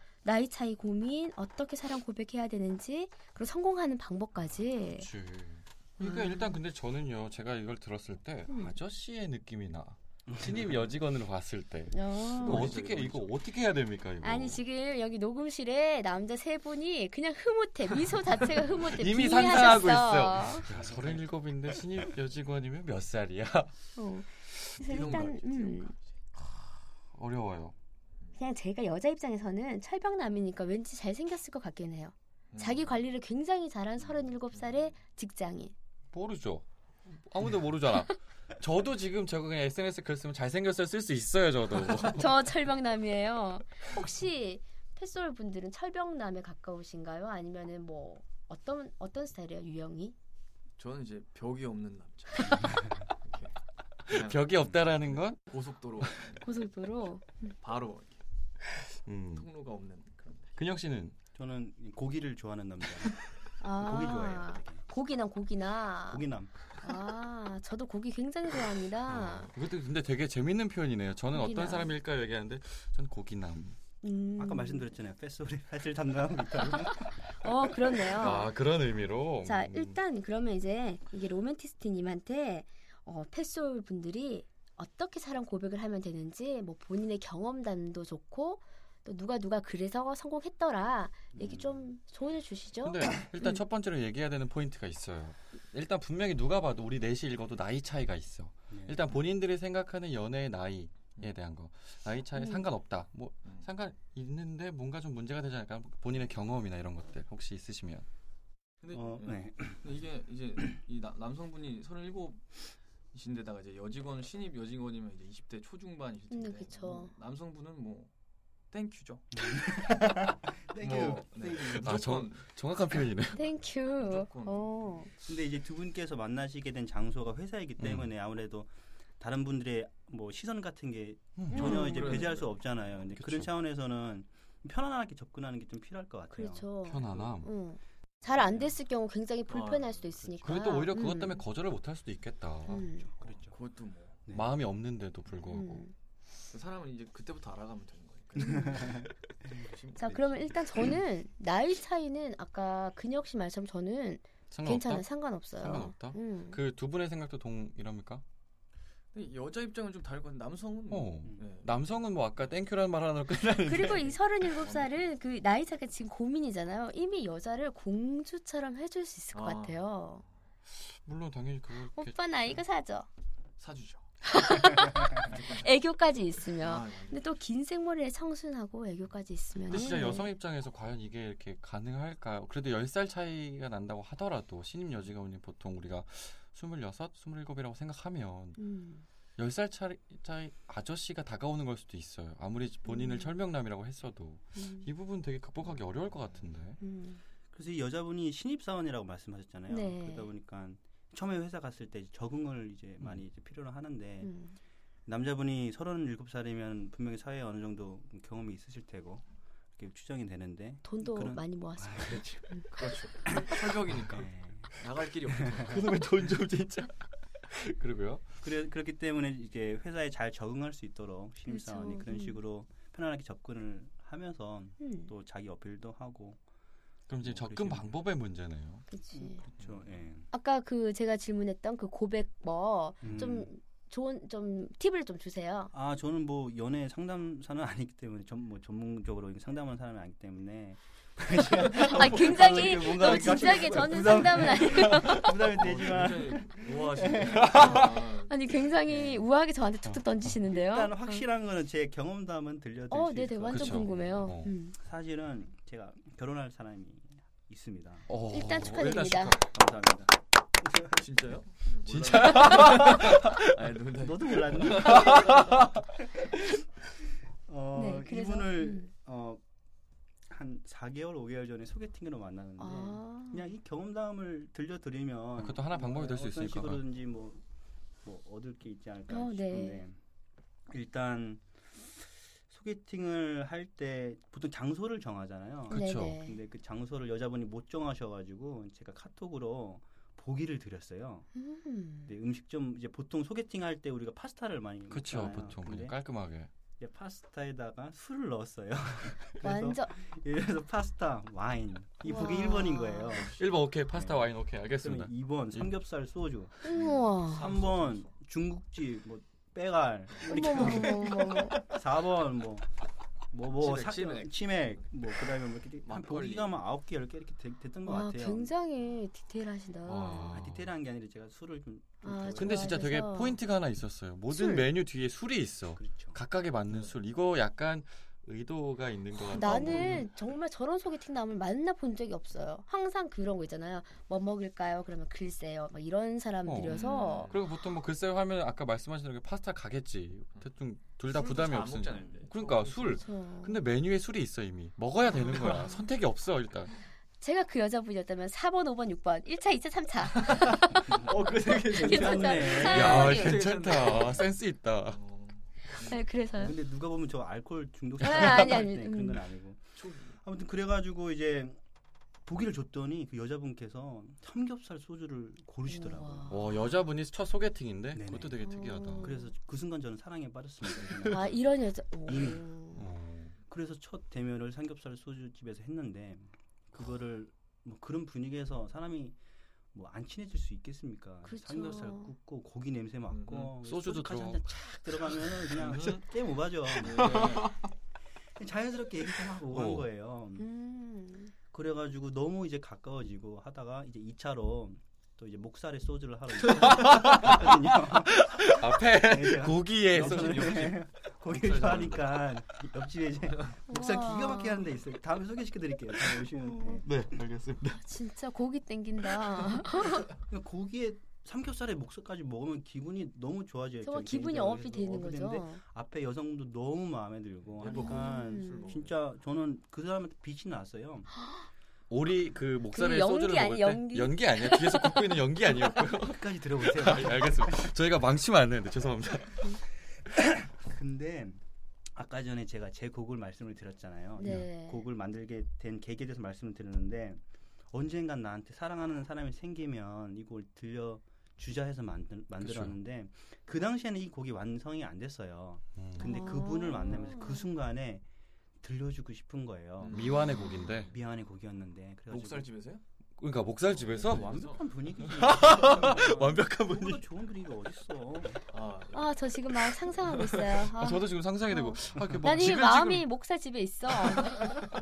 나이 차이 고민, 어떻게 사랑 고백해야 되는지, 그리고 성공하는 방법까지. 그치. 그러니까 음. 일단 근데 저는요 제가 이걸 들었을 때 음. 아저씨의 느낌이나 신입 여직원으로 봤을 때 어. 이거 음. 어떻게 이거 어떻게 해야 됩니까 이거 아니 지금 여기 녹음실에 남자 세 분이 그냥 흐뭇해 미소 자체가 흐뭇해 이미 빙의하셨어. 상상하고 있어요. 야, 37인데 신입 여직원이면 몇 살이야? 어. 그래서 이런 일단 거 알지? 음, 이런 거 알지? 어려워요. 그냥 제가 여자 입장에서는 철벽남이니까 왠지 잘 생겼을 것 같긴 해요. 음. 자기 관리를 굉장히 잘한 37살의 직장인. 모르죠. 아무도 모르잖아. 저도 지금 저거 그냥 SNS 글 쓰면 잘생겼어요 쓸 수 있어요 저도. 저 철벽남이에요. 혹시 패솔 분들은 철벽남에 가까우신가요? 아니면은 뭐 어떤 어떤 스타일이에요? 유형이? 저는 이제 벽이 없는 남자. 이렇게 그냥 벽이 없다라는 건 고속도로 고속도로. 바로 이렇게 음. 통로가 없는 그런. 근영 씨는 저는 고기를 좋아하는 남자. 아, 고기 좋아해요. 되게. 고기나 고기나. 고기남. 아, 저도 고기 굉장히 어. 좋아합니다. 이것도 근데 되게 재밌는 표현이네요. 저는 고기남. 어떤 사람일까 얘기하는데 전 고기남. 음. 아까 말씀드렸잖아요. 패소리 사실 담당하고 있다고. 어, 그렇네요. 아 그런 의미로. 자, 음. 일단 그러면 이제 이게 로맨티스트님한테 어, 패솔 분들이 어떻게 사랑 고백을 하면 되는지 뭐 본인의 경험담도 좋고 또 누가 누가 그래서 성공했더라 얘기 좀 조언해 주시죠. 음. 근데 일단 첫 번째로 얘기해야 되는 포인트가 있어요. 일단 분명히 누가 봐도 우리 넷이 읽어도 나이 차이가 있어. 네. 일단 본인들이 생각하는 연애의 나이에 대한 거. 나이 차이 음. 상관없다. 뭐 음. 상관 있는데 뭔가 좀 문제가 되지 않을까? 본인의 경험이나 이런 것들 혹시 있으시면. 근데, 어, 음. 네. 근데 이게 이제 이 나- 남성분이 37이신데다가 이제 여직원 신입 여직원이면 이제 20대 초중반이실 음, 텐데 그쵸. 음, 남성분은 뭐 땡큐죠. 땡큐. 뭐, 네. 땡큐. 아, 저- 무조건 정확한 표현이네요. 땡큐. 무조건. 어. 근데 이제 두 분께서 만나시게 된 장소가 회사이기 때문에 아무래도 다른 분들의 뭐 시선 같은 게 전혀 음. 이제 그래요, 배제할 수 그래요. 없잖아요. 근데 그런 그쵸. 차원에서는 편안하게 접근하는 게 좀 필요할 것 같아요. 그렇죠. 편안함. 응. 잘안 됐을 경우 굉장히 불편할 아, 그렇죠. 수도 있으니까. 그래도 오히려 그것 음. 때문에 거절을 못 할 수도 있겠다. 음. 그렇죠. 그것도 뭐 네. 마음이 없는데도 불구하고. 음. 사람은 이제 그때부터 알아가면 되는 네, 거니까. 자, 그렇죠. 그러면 일단 저는 나이 차이는 아까 근혁 씨 말씀 저는 음. 상관없다. 괜찮아요. 상관없어요. 상관없다? 음. 그 두 분의 생각도 동일합니까? 근데 여자 입장은 좀 다를 건데 남성은 뭐, 어. 네. 남성은 뭐 아까 땡큐라는 말 하나로 끝나는. 음. 그리고 이 37살은 그 나이 차가 지금 고민이잖아요. 이미 여자를 공주처럼 해줄 수 있을 것 아. 같아요. 물론 당연히 그렇게 네. 오빠 나이가 사죠. 사주죠. 애교까지 있으면. 아, 맞아. 근데 또 긴 생머리에 청순하고 애교까지 있으면. 근데 그 진짜 여성 입장에서 과연 이게 이렇게 가능할까요? 그래도 10살 차이가 난다고 하더라도 신입 여직원이 보통 우리가 26, 27이라고 생각하면 음. 10살 차이, 차이 아저씨가 다가오는 걸 수도 있어요. 아무리 본인을 음. 철명남이라고 했어도 음. 이 부분 되게 극복하기 어려울 것 같은데. 음. 그래서 이 여자분이 신입 사원이라고 말씀하셨잖아요. 네. 그러다 보니까 처음에 회사 갔을 때 적응을 이제 음. 많이 이제 필요로 하는데 음. 남자분이 37살이면 분명히 사회에 어느 정도 경험이 있으실 테고 이렇게 추정이 되는데 돈도 그런- 많이 아, 모았어요. 그렇죠. 그렇죠. 철벽이니까 네. 나갈 길이 없죠. 그놈의 돈 좀 진짜. 그리고요. 그래, 그렇기 때문에 이제 회사에 잘 적응할 수 있도록 그렇죠. 신입사원이 그런 음. 식으로 편안하게 접근을 하면서 음. 또 자기 어필도 하고 그럼 이제 뭐 접근 그러시면- 방법의 문제네요. 그치. 그렇죠. 예. 아까 그 제가 질문했던 그 고백 뭐 좀 음. 좋은 좀 팁을 좀 주세요. 아 저는 뭐 연애 상담사는 아니기 때문에 전 뭐 전문적으로 상담하는 사람이 아니기 때문에 아 굉장히 뭐 이렇게 뭔가 너무 이렇게 진지하게 하시는 저는 거예요. 상담은 아니 부담이 아, 되지만 네. 뭐하시는 아니 굉장히 우아하게 저한테 툭툭 던지시는데요. 일단 확실한 거는 제 경험담은 들려드릴 어, 네, 수 네, 있을 것 완전 같아요. 그쵸. 궁금해요. 어. 음. 사실은 제가 결혼할 사람이 있습니다. 어, 일단 축하드립니다. 감사합니다. 진짜요? 진짜? 아니 네. 농담. 너도 몰랐니? 어, 이분을 음. 어, 한 4개월, 5개월 전에 소개팅으로 만났는데 아. 그냥 이 경험담을 들려드리면 그것도 하나 방법이 될수 어떤 있으니까. 식으로든지 뭐, 뭐 얻을 게 있지 않을까 어, 네. 싶은데 일단 소개팅을 할 때 보통 장소를 정하잖아요. 그- 그쵸. 네네. 근데 그 장소를 여자분이 못 정하셔가지고 제가 카톡으로 보기를 드렸어요. 음. 근데 네, 음식점 이제 보통 소개팅 할 때 우리가 파스타를 많이 그렇죠. 먹잖아요. 보통 근데 그냥 깔끔하게. 이제 파스타에다가 술을 넣었어요. 그래서 완전 예를 들어서 파스타, 와인. 이 보기 와. 1번인 거예요. 1번 오케이. 파스타 네. 와인 오케이. 알겠습니다. 예. 그러면 2번 삼겹살 소주, 아, 우와. 3번 중국집 뭐 빼갈, 이렇게 어머, 어머, 어머, 어머. 4번 뭐 뭐뭐 치맥, 치맥. 치맥 뭐 그다음에 뭐 이렇게 한 막걸리. 보기가 막 아홉 개 열 개 이렇게 되- 됐던 것 와, 같아요. 굉장히 디테일하시다. 와. 아, 디테일한 게 아니라 제가 술을 좀, 좀 아, 덜- 근데 진짜 되게 좋아해서. 포인트가 하나 있었어요. 모든 술. 메뉴 뒤에 술이 있어. 그렇죠. 각각에 맞는 술. 이거 약간 의도가 있는 것 같아요. 네. 나는 정말 저런 소개팅 남을 만나 본 적이 없어요. 항상 그런 거 있잖아요. 뭐 먹을까요? 그러면 글쎄요. 막 이런 사람들이어서 그리고 보통 뭐 글쎄요 하면 아까 말씀하신 대로 파스타 가겠지. 대충 둘 다 부담이 없으니 없으니까. 까 그러니까 술. 저 근데 메뉴에 술이 있어 이미. 먹어야 되는 거야. 선택이 없어 일단. 제가 그 여자분이었다면 4번, 5번, 6번, 1차, 2차, 3차. 어 그게 괜찮네. 야 아니. 괜찮다. 센스 어, 있다. 네, 그래서요. 근데 누가 보면 저 알코올 중독 아, 아니, 아니. 네, 그런 건 아니고 아무튼 그래가지고 이제 보기를 줬더니 그 여자분께서 삼겹살 소주를 고르시더라고요. 우와. 와 여자분이 첫 소개팅인데 네네. 그것도 되게 특이하다. 어. 그래서 그 순간 저는 사랑에 빠졌습니다. 아 이런 여자. 오. 어. 그래서 첫 대면을 삼겹살 소주집에서 했는데 그거를 뭐 그런 분위기에서 사람이 뭐 안 친해질 수 있겠습니까? 그렇죠. 삼겹살 굽고 고기 냄새 맡고 음, 소주도 소주까지 들어가고. 한잔착 들어가면 그냥 음. 게임 오바죠. 뭐. 자연스럽게 얘기가 막 오간 어. 거예요. 음. 그래가지고 너무 이제 가까워지고 하다가 이제 2차로 또 이제 목살에 소주를 하러 갔거든요. 앞에 고기에 옆집, 소주. 옆집. 거기를 목살 좋아하니까 옆집에 이제 목살 우와. 어. 기가 막히게 하는 데 있어요. 다음에 소개시켜드릴게요. 다음에 오시면. 네. 네 알겠습니다. 진짜 고기 땡긴다. 그러니까 고기에 삼겹살에 목살까지 먹으면 기분이 너무 네, 좋아져요. 정말 저는 기분이 개인적으로. 업이 그래서 되는 업이 되는데 거죠. 앞에 여성분도 너무 마음에 들고 예뻐 하니까 보이고. 진짜 저는 그 사람한테 빛이 났어요. 오리 그 목살에 그 연기 소주를 아니- 먹을 때 연기? 아니야 뒤에서 굽고 있는 연기 아니었고요. 끝까지 들어보세요. 아, 예, 알겠습니다. 저희가 망치면 안 되는데 죄송합니다. 근데 아까 전에 제가 제 곡을 말씀을 드렸잖아요. 네. 곡을 만들게 된 계기에 대해서 말씀을 드렸는데 언젠간 나한테 사랑하는 사람이 생기면 이 곡을 들려 주자 해서 만들, 만들었는데 그 당시에는 이 곡이 완성이 안 됐어요. 음. 근데 아. 그분을 만나면서 그 순간에 들려주고 싶은 거예요. 음. 미완의 곡인데 미안해 곡이었는데 그래가지고 목살집에서요? 그러니까 목살 집에서 완벽한 분위기지. 완벽한 그거보다 분위기. 좋은 분위기가 어딨어. 아, 아 저 지금 막 상상하고 있어요. 아, 아, 저도 지금 상상이 되고 아, 이렇게 막 난 이미 지금 마음이 목살 집에 있어.